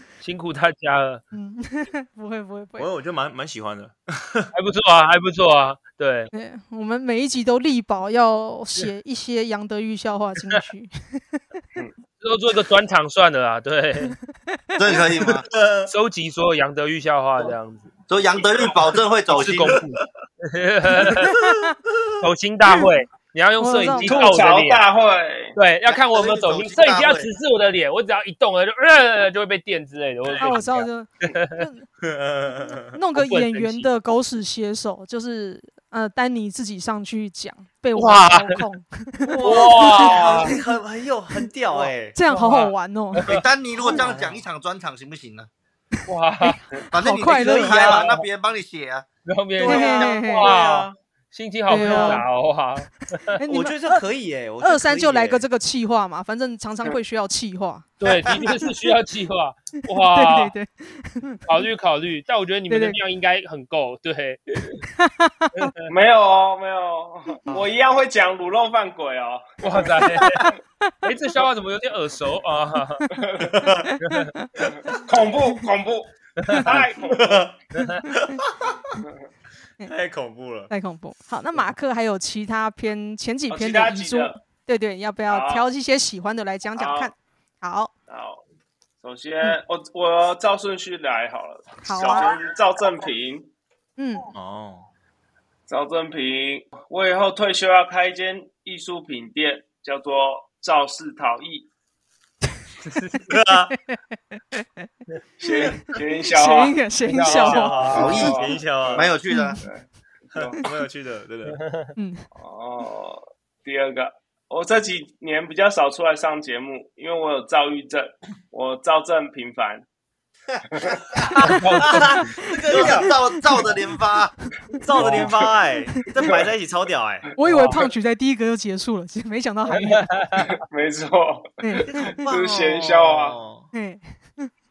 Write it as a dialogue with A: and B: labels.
A: 辛苦大家了，
B: 嗯， 不会不会不会。
C: 我我觉得蛮蛮喜欢 的，
A: 还不错啊，还不错啊。对，
B: 对，我们每一集都力保要写一些杨德玉笑话进去。
A: 之后做一个专场算了啦。对，
D: 这可以吗？
B: 呃
A: 收集所有杨德玉笑话这样子，
D: 说杨德玉保证会走
A: 是
D: 心，
A: 公布。走心大会，你要用摄影机
E: 吐
A: 照我的
E: 槽
A: 脸，
E: 大会，
A: 对，要看我有没有走心。
D: 走心
A: 摄
D: 大
A: 影
D: 会
A: 机要直视我的脸，我只要一动了就呃就会被电之类的。
B: 啊，
A: 我
B: 我知道就
C: 嗯
B: 弄个
A: 我不能
B: 演
A: 生
B: 员
A: 气
B: 的狗屎写手，就是呃丹尼自己上去讲，被我
A: 哇
B: 操控，
A: 哇，
C: 很很有很屌哎，
B: 这样好好玩哦。
D: 哎丹尼如果这样讲一场专场行不行呢？
A: 哇，
D: 反正你
B: 好快乐
D: 自己开嘛
A: 啊，
D: 那别人帮你写啊。
A: 然后别人
C: 对啊
B: 嘿嘿嘿
A: 哇，心情好复杂哦哇！
B: 哎，你
C: 我觉得
B: 们
C: 这可以哎，我觉得
B: 二三
C: 可以
B: 就来
C: 哎
B: 个这个气话嘛，反正常常会需要气话。
A: 对，的确是需要计 划哇啊
B: 对，对对，
A: 考虑考虑。但我觉得你们的
B: 对对
A: 量应该很够，对，
E: 没有哦，没有，我一样会讲卤肉饭鬼哦。
A: 哇 塞，哎，这笑话怎么有点耳熟啊？
E: 恐怖恐怖，太恐怖！
C: 太恐怖了。
B: 太恐怖。好，那马克还有其他篇前几
E: 哦
B: 篇
E: 其他
B: 遗
E: 几
B: 书，
E: 个
B: 对对，要不要
E: 好
B: 挑一些喜欢的来讲讲
E: 好
B: 看？好，
E: 好，首先我我照顺序来好了。
B: 好
E: 首
B: 啊
E: 先是赵正平，
B: 嗯，
C: 哦，
E: 赵正平，我以后退休要开一间艺术品店，叫做赵氏陶艺。谐音谐音笑
B: 谐
E: 话
B: 音，梗，谐音笑 话，
C: 好
D: 意
C: 好一笑啊，
D: 蛮有趣的啊。
C: 蛮有趣的，真的。
B: 嗯，
E: 哦，第二个，我这几年比较少出来上节目，因为我有躁郁症，我躁症频繁。
D: 这个叫照照着连发，
C: 照着连发哎，这摆在一起超屌 哎，
B: 我以为胖曲在第一个就结束了，其实没想到还没有。
E: 没错，
B: 嗯
E: 就是闲笑啊
C: 啊。
B: 嗯，